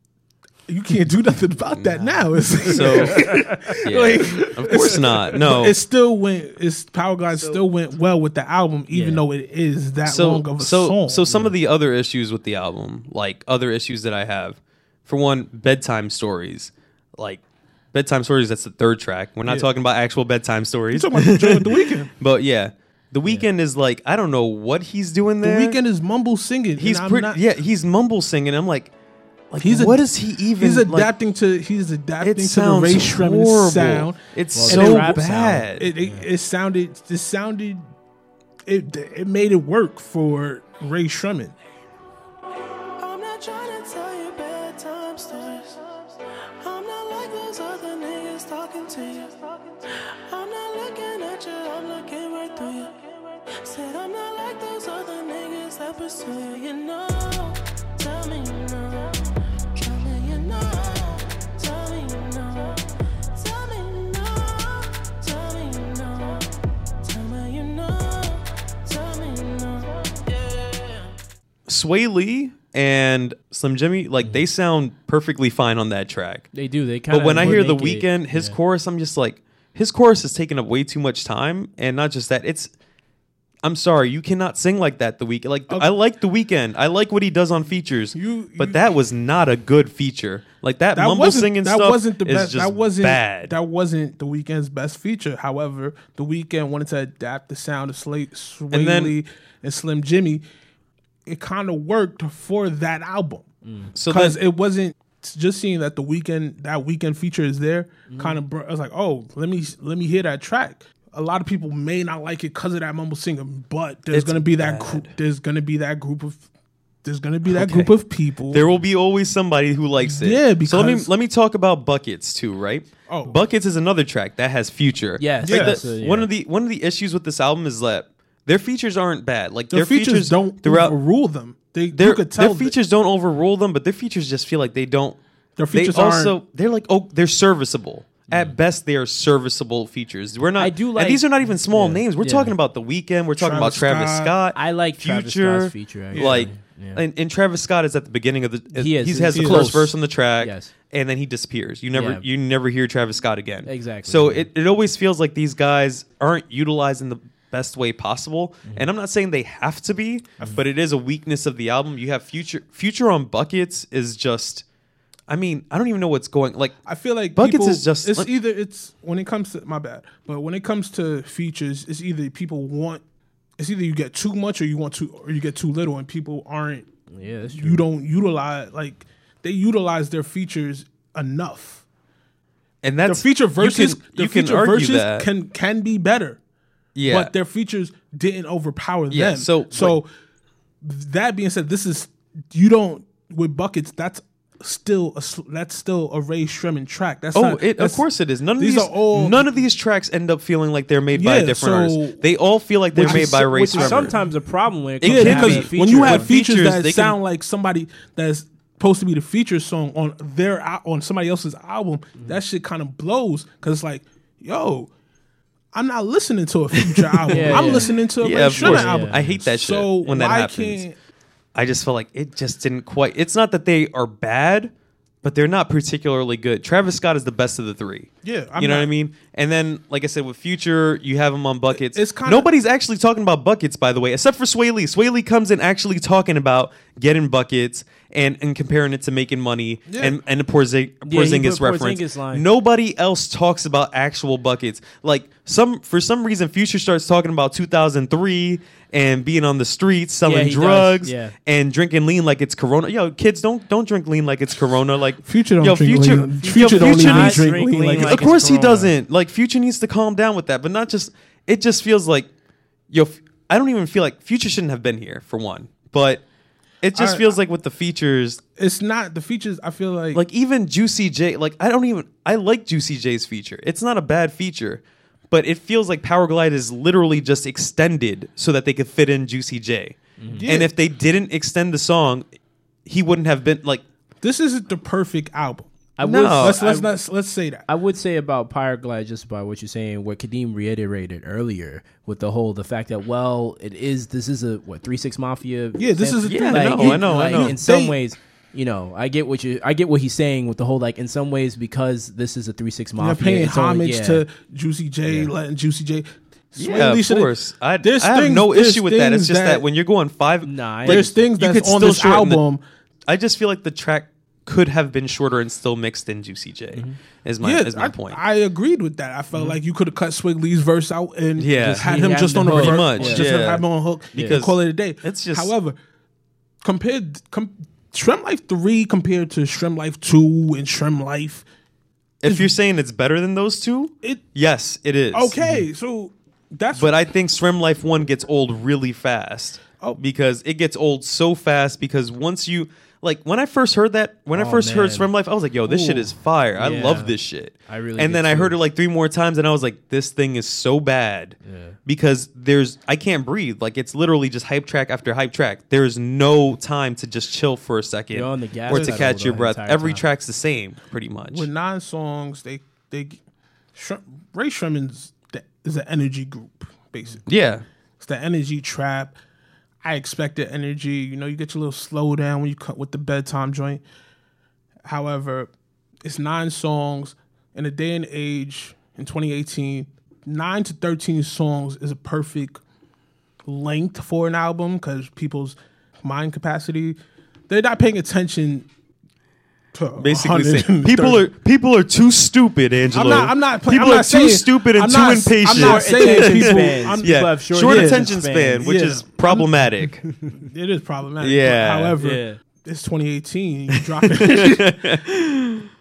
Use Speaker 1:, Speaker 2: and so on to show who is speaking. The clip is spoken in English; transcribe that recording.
Speaker 1: you can't do nothing about that now. It's,
Speaker 2: So, yeah, of course not. No,
Speaker 1: it still went. It's Power Glide still went well with the album, even
Speaker 3: Yeah.
Speaker 1: though it is that long of a
Speaker 2: so,
Speaker 1: song.
Speaker 2: So some of the other issues with the album, like other issues that I have, for one, bedtime stories, like bedtime stories. That's the third track. We're not talking about actual bedtime stories,
Speaker 1: You're talking about Joe with the weekend.
Speaker 2: but yeah, the weekend is like I don't know what he's doing
Speaker 1: The
Speaker 2: there.
Speaker 1: weekend is mumble singing. and
Speaker 2: he's
Speaker 1: I'm
Speaker 2: pretty.
Speaker 1: not-
Speaker 2: yeah, he's mumble singing. I'm like, like
Speaker 1: He's
Speaker 2: he's
Speaker 1: a-
Speaker 2: what is he even?
Speaker 1: He's
Speaker 2: like,
Speaker 1: adapting to. He's adapting
Speaker 2: It
Speaker 1: to the
Speaker 2: sounds
Speaker 1: Ray
Speaker 2: horrible.
Speaker 1: Shremming sound.
Speaker 2: It's
Speaker 3: Well,
Speaker 2: so
Speaker 3: the rap sound.
Speaker 2: bad.
Speaker 1: It, it, it sounded. It sounded. It it made it work for Ray Shremming.
Speaker 4: I'm not trying to tell you bedtime stories. I'm not like those other niggas talking to you. I'm not looking at you, I'm looking right through you. Said I'm not like those other niggas that pursue you. You know, tell me you know. Tell me you know. Tell me you know. Tell me you know. Tell me you know. Tell me you know. Tell me you know. Yeah.
Speaker 2: Sway Lee and Slim Jimmy, like they sound perfectly fine on that track.
Speaker 3: they do. They kind.
Speaker 2: But when I hear the weekend, his chorus, I'm just like, his chorus is taking up way too much time, and not just that, it's. I'm sorry, you cannot sing like that. The weekend, like I like the weekend, I like what he does on features,
Speaker 1: You-
Speaker 2: but
Speaker 1: you-
Speaker 2: that was not a good feature. Like that,
Speaker 1: that
Speaker 2: mumble
Speaker 1: wasn't,
Speaker 2: singing
Speaker 1: that
Speaker 2: stuff
Speaker 1: wasn't the
Speaker 2: is
Speaker 1: best.
Speaker 2: just
Speaker 1: That wasn't
Speaker 2: bad.
Speaker 1: That wasn't the weekend's best feature. However, the weekend wanted to adapt the sound of Slate, Sway
Speaker 2: And then-
Speaker 1: Lee, and Slim Jimmy. It kind of worked for that album
Speaker 2: so
Speaker 1: because
Speaker 2: Mm. then,
Speaker 1: it wasn't just seeing that the weekend that weekend feature is there.
Speaker 2: Mm.
Speaker 1: Kind of, br- I was like, oh, let me let me hear that track. A lot of people may not like it because of that mumble singing, but there's
Speaker 2: It's
Speaker 1: gonna be that
Speaker 2: bad.
Speaker 1: group. There's gonna be that group of there's gonna be that
Speaker 2: Okay.
Speaker 1: group of people.
Speaker 2: there will be always somebody who likes it.
Speaker 1: Yeah,
Speaker 2: so let me
Speaker 1: because-
Speaker 2: let me talk about buckets too, right?
Speaker 1: Oh.
Speaker 2: buckets is another track that has future.
Speaker 3: Yes.
Speaker 2: Like,
Speaker 1: Yes.
Speaker 2: the-
Speaker 3: Yeah.
Speaker 2: one of the one of the issues with this album is that their features aren't bad. Like
Speaker 1: their, features, don't
Speaker 2: throughout
Speaker 1: rule them. They
Speaker 2: their,
Speaker 1: you could tell
Speaker 2: their
Speaker 1: that-
Speaker 2: features don't overrule them, but their features just feel like they don't.
Speaker 1: Their features
Speaker 2: they also
Speaker 1: aren't-
Speaker 2: they're like oh they're serviceable. At best, they are serviceable features. We're not.
Speaker 3: Mm. I do
Speaker 2: and
Speaker 3: like-
Speaker 2: these are not even small
Speaker 3: yeah,
Speaker 2: names. We're
Speaker 3: yeah.
Speaker 2: talking about the weekend. We're talking
Speaker 1: Travis
Speaker 2: about Travis
Speaker 1: Scott.
Speaker 2: Scott.
Speaker 3: I like Travis Scott's feature, actually.
Speaker 2: Like,
Speaker 3: Yeah.
Speaker 2: and, and Travis Scott is at the beginning of the.
Speaker 3: He is.
Speaker 2: He has
Speaker 3: He
Speaker 2: the
Speaker 3: is.
Speaker 2: first verse on the track.
Speaker 3: Yes.
Speaker 2: And then he disappears. You never.
Speaker 3: Yeah.
Speaker 2: You never hear Travis Scott again.
Speaker 3: Exactly.
Speaker 2: So
Speaker 3: Yeah.
Speaker 2: it, it always feels like these guys aren't utilizing the best way possible.
Speaker 3: Mm-hmm.
Speaker 2: And I'm not saying they have to be, but it is a weakness of the album. You have future future on buckets is just I mean, I don't even know what's going. Like,
Speaker 1: I feel like
Speaker 2: Buckets
Speaker 1: people-
Speaker 2: is just-
Speaker 1: it's
Speaker 2: let-
Speaker 1: either it's when it comes to my bad, but when it comes to features, it's either people want it's either you get too much or you want too or you get too little, and people aren't
Speaker 3: Yeah, that's
Speaker 1: you don't utilize like they utilize their features enough.
Speaker 2: and that's
Speaker 1: Their feature verses,
Speaker 2: You can,
Speaker 1: their
Speaker 2: you can
Speaker 1: feature
Speaker 2: argue
Speaker 1: verses
Speaker 2: that.
Speaker 1: can can be better,
Speaker 2: yeah,
Speaker 1: but their features didn't overpower
Speaker 2: Yeah,
Speaker 1: them.
Speaker 2: so-
Speaker 1: so that being said, this is you don't with buckets. That's still a sl- that's still a Ray Sherman track. That's
Speaker 2: Oh,
Speaker 1: not,
Speaker 2: it, of
Speaker 1: that's-
Speaker 2: course it is. None of these,
Speaker 1: these are all-
Speaker 2: none of these tracks end up feeling like they're made by a
Speaker 1: Yeah,
Speaker 2: different
Speaker 1: so-
Speaker 2: artist. They all feel like they're
Speaker 3: Which
Speaker 2: made
Speaker 3: is-
Speaker 2: by Ray
Speaker 3: which is
Speaker 2: Shremmer.
Speaker 3: sometimes a problem when it comes
Speaker 2: Yeah,
Speaker 3: to
Speaker 1: Yeah,
Speaker 3: having
Speaker 2: because
Speaker 1: because when
Speaker 3: features.
Speaker 1: you have
Speaker 2: With
Speaker 1: features,
Speaker 2: features, they
Speaker 1: that
Speaker 2: can-
Speaker 1: sound like somebody that's supposed to be the feature song on their al- on somebody else's album,
Speaker 2: Mm-hmm.
Speaker 1: that shit kind of blows because it's like, yo, I'm not listening to a feature album.
Speaker 3: Yeah,
Speaker 1: I'm
Speaker 3: yeah.
Speaker 1: listening to a
Speaker 2: yeah,
Speaker 1: yeah,
Speaker 2: of course.
Speaker 1: album.
Speaker 2: I hate that shit
Speaker 1: so
Speaker 2: when that
Speaker 1: why
Speaker 2: happens.
Speaker 1: can't
Speaker 2: I just feel like it just didn't quite. It's not that they are bad, but they're not particularly good. Travis Scott is the best of the three.
Speaker 1: Yeah, I'm
Speaker 2: you know what I
Speaker 1: not-
Speaker 2: mean. And then, like I said, with Future, you have him on buckets.
Speaker 1: It's kinda-
Speaker 2: nobody's actually talking about buckets, by the way, except for Sway Lee. Sway Lee comes in actually talking about getting buckets and and comparing it to making money and and the Porzing,
Speaker 3: Yeah, he
Speaker 2: Porzingis
Speaker 3: put
Speaker 2: reference.
Speaker 3: Porzingis line.
Speaker 2: Nobody else talks about actual buckets. Like some for some reason, Future starts talking about 2003 and being on the streets selling
Speaker 3: he does.
Speaker 2: drugs
Speaker 3: Yeah.
Speaker 2: and drinking lean like it's Corona. Yo, kids, don't don't drink lean like it's Corona. Like
Speaker 1: Future don't
Speaker 2: yo,
Speaker 1: drink
Speaker 2: future,
Speaker 1: lean.
Speaker 2: yo,
Speaker 1: Future don't
Speaker 2: Future
Speaker 1: even
Speaker 2: needs-
Speaker 1: drink
Speaker 3: drink
Speaker 1: lean
Speaker 3: lean
Speaker 1: like
Speaker 3: like
Speaker 1: it's-
Speaker 2: of
Speaker 3: it's
Speaker 2: course he
Speaker 3: Corona.
Speaker 2: doesn't. Like Future needs to calm down with that, but not just. It just feels like, yo, F- I don't even feel like Future shouldn't have been here for one, but it just
Speaker 1: I-
Speaker 2: feels like with the features,
Speaker 1: it's not the features. I feel like,
Speaker 2: like even Juicy J, like I don't even I like Juicy J's feature. It's not a bad feature, but it feels like Power Glide is literally just extended so that they could fit in Juicy J.
Speaker 1: Mm-hmm.
Speaker 2: And if they didn't extend the song, he wouldn't have been like
Speaker 1: this isn't the perfect album.
Speaker 3: I
Speaker 2: No.
Speaker 3: would,
Speaker 1: let's
Speaker 2: Let's-
Speaker 1: let's
Speaker 3: I,
Speaker 1: let's, let's say that.
Speaker 3: I would say about Pyroglide, just by what you're saying, what Kadeem reiterated earlier with the whole the fact that well, it is this is a what three six mafia.
Speaker 1: Yeah, this is a
Speaker 2: Yeah,
Speaker 1: thing.
Speaker 2: I
Speaker 3: like,
Speaker 1: Like,
Speaker 2: know,
Speaker 1: you-
Speaker 2: I know, I
Speaker 3: like,
Speaker 2: know.
Speaker 3: In some
Speaker 1: They-
Speaker 3: ways, you know, I get what you I get what he's saying with the whole like in some ways because this is a three six mafia.
Speaker 1: They're paying
Speaker 3: it's only-
Speaker 1: homage
Speaker 3: yeah.
Speaker 1: to Juicy J, letting Juicy J. Sway
Speaker 2: yeah,
Speaker 1: Lee
Speaker 2: of
Speaker 1: shoulda-
Speaker 2: course. I,
Speaker 1: there's
Speaker 2: I have
Speaker 1: things-
Speaker 2: no
Speaker 1: there's
Speaker 2: issue with that. It's
Speaker 1: things
Speaker 2: just that, when you're going five,
Speaker 3: Nah, I-
Speaker 2: like,
Speaker 1: there's things that's
Speaker 2: you could
Speaker 1: on
Speaker 2: still
Speaker 1: this
Speaker 2: shorten the-
Speaker 1: album.
Speaker 2: I just feel like the track could have been shorter and still mixed in Juicy J. Is my is
Speaker 1: Mm-hmm.
Speaker 2: my
Speaker 1: I,
Speaker 2: point? Mm-hmm.
Speaker 1: I agreed with that. I felt like you could have cut Swig Lee's verse out and
Speaker 2: Yeah.
Speaker 1: just had
Speaker 3: He
Speaker 1: him
Speaker 3: had
Speaker 1: just
Speaker 3: the
Speaker 1: on the
Speaker 3: hook.
Speaker 1: verse,
Speaker 2: Pretty much,
Speaker 1: just
Speaker 2: yeah.
Speaker 1: have him on hook because
Speaker 2: Because
Speaker 1: and call it a day.
Speaker 2: it's just-
Speaker 1: however, compared com, Shrem Life three compared to Shrem Life two and Shrem Life,
Speaker 2: if you're saying it's better than those two,
Speaker 1: it
Speaker 2: yes, it is.
Speaker 1: okay. So that's
Speaker 2: But I think Swim Life 1 gets old really fast.
Speaker 1: Oh.
Speaker 2: Because it gets old so fast because once you like when I first heard that when I
Speaker 3: Oh,
Speaker 2: first heard
Speaker 3: man.
Speaker 2: Swim Life, I was like, yo, this shit
Speaker 3: Ooh.
Speaker 2: is fire. I
Speaker 3: Yeah.
Speaker 2: love this shit.
Speaker 3: I really
Speaker 2: And
Speaker 3: did
Speaker 2: then I heard
Speaker 3: too.
Speaker 2: it like three more times and I was like, this thing is so bad. Because there's I can't breathe. Like it's literally just hype track after hype track. There's no time to just chill for a 2nd
Speaker 3: You're on the gas
Speaker 2: or to
Speaker 3: pedal
Speaker 2: catch
Speaker 3: the
Speaker 2: your breath.
Speaker 3: entire
Speaker 2: Every
Speaker 3: time.
Speaker 2: track's the same, pretty much.
Speaker 1: with nine songs, they they Shr- Ray Sherman's the, is an energy group basically.
Speaker 2: yeah.
Speaker 1: It's the energy trap. I expected energy. You know, you get your little slow down when you cut with the bedtime joint. However, it's nine songs in a day and age in 2018. Nine to 13 songs is a perfect length for an album because people's mind capacity, they're not paying attention to
Speaker 2: basically saying people are people are too stupid, Angelo.
Speaker 1: I'm not. I'm not. Play,
Speaker 2: people
Speaker 1: I'm
Speaker 2: are
Speaker 1: not
Speaker 2: too
Speaker 1: saying,
Speaker 2: stupid and
Speaker 1: I'm
Speaker 2: too
Speaker 1: not,
Speaker 2: impatient.
Speaker 1: I'm not saying people. I'm,
Speaker 2: yeah,
Speaker 3: People have
Speaker 2: short,
Speaker 3: short
Speaker 2: attention
Speaker 3: attention
Speaker 2: span,
Speaker 3: spans.
Speaker 2: which
Speaker 1: Yeah.
Speaker 2: is problematic.
Speaker 1: It is problematic.
Speaker 2: Yeah,
Speaker 1: But however,
Speaker 3: yeah.
Speaker 1: it's 2018. You drop it.